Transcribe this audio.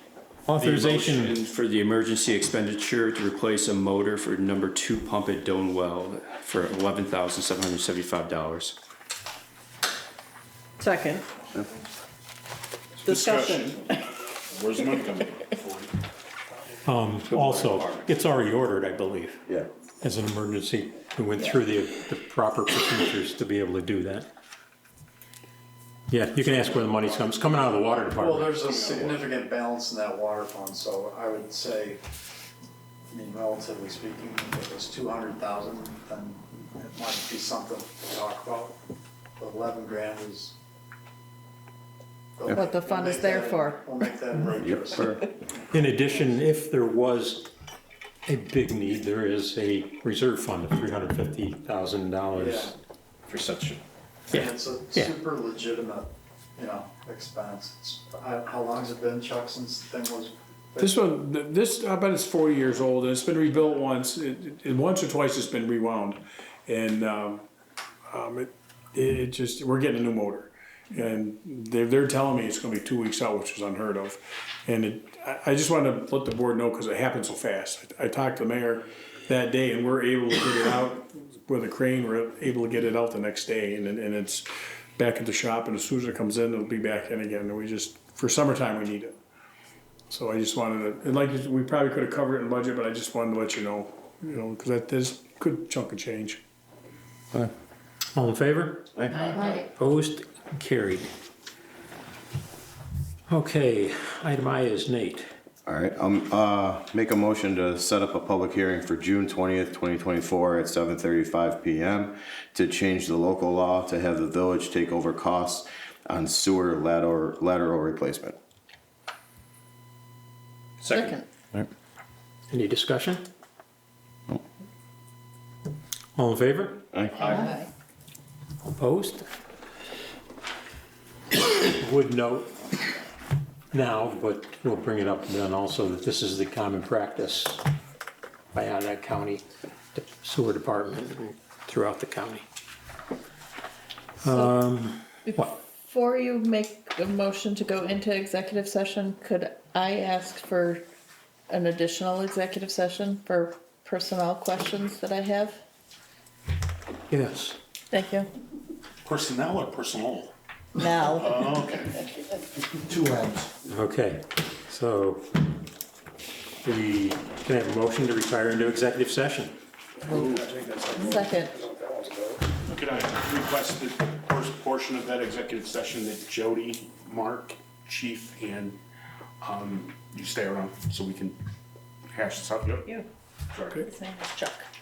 The authorization. motion For the emergency expenditure to replace a motor for number two pump at Don Well for eleven thousand seven hundred seventy-five dollars. Second. Discussion. Where's the money coming? Also, it's already ordered, I believe, Yeah. as an emergency. We went through the, the proper procedures to be able to do that. Yeah, you can ask where the money's coming. It's coming out of the water Well, department. there's a significant balance in that water fund, so I would say, I mean, relatively speaking, if it was two hundred thousand, then it might be something to talk about. But Eleven grand is. What the fund is there for. We'll make that Yep, rigorous. sir. In addition, if there was a big need, there is a reserve fund of three hundred fifty thousand dollars. For such. Yeah, It's a yeah. super legitimate, you know, expense. It's- I- How long's it been, Chuck, since the thing was? This one, th- this, I bet it's forty years old, and it's been rebuilt once, it, it- it, once or twice it's been rewound. And, um, um, it, it just, we're getting a new motor. And they're, they're telling me it's gonna be two weeks out, which is unheard of. And it, I, I just wanted to let the board know, cause it happened so fast. I I talked to the mayor that day and we're able to get it out with a crane, we're able to get it out the next day and, it- and it's back at the shop and as soon as it comes in, it'll be back in again. And we just, for summertime, we need it. So I just wanted to, and like, we probably could have covered it in budget, but I just wanted to let you know, you know, because that is a good chunk of change. All in favor? Opposed? Carried. Okay, item I is Nate. All right, um, uh, make a motion to set up a public hearing for June twentieth, twenty twenty-four at seven thirty-five PM to change the local law to have the village take over costs on sewer lateral, lateral replacement. Second. Any discussion? All in favor? Aye. Opposed? Would note now, but we'll bring it up then also, that this is the common practice by Onet County Sewer Department throughout the county. Um, Before you make a motion to go into executive session, could I ask for an additional executive session for personnel questions that I have? Yes. Thank you. Personnel or personal? Now, Two ends. Okay, so we can have a motion to retire into executive session. second. Could I request the first portion of that executive session that Jody, Mark, Chief, and, um, you stay around so we can hash this out? Yep. You. Sorry. His name is Chuck.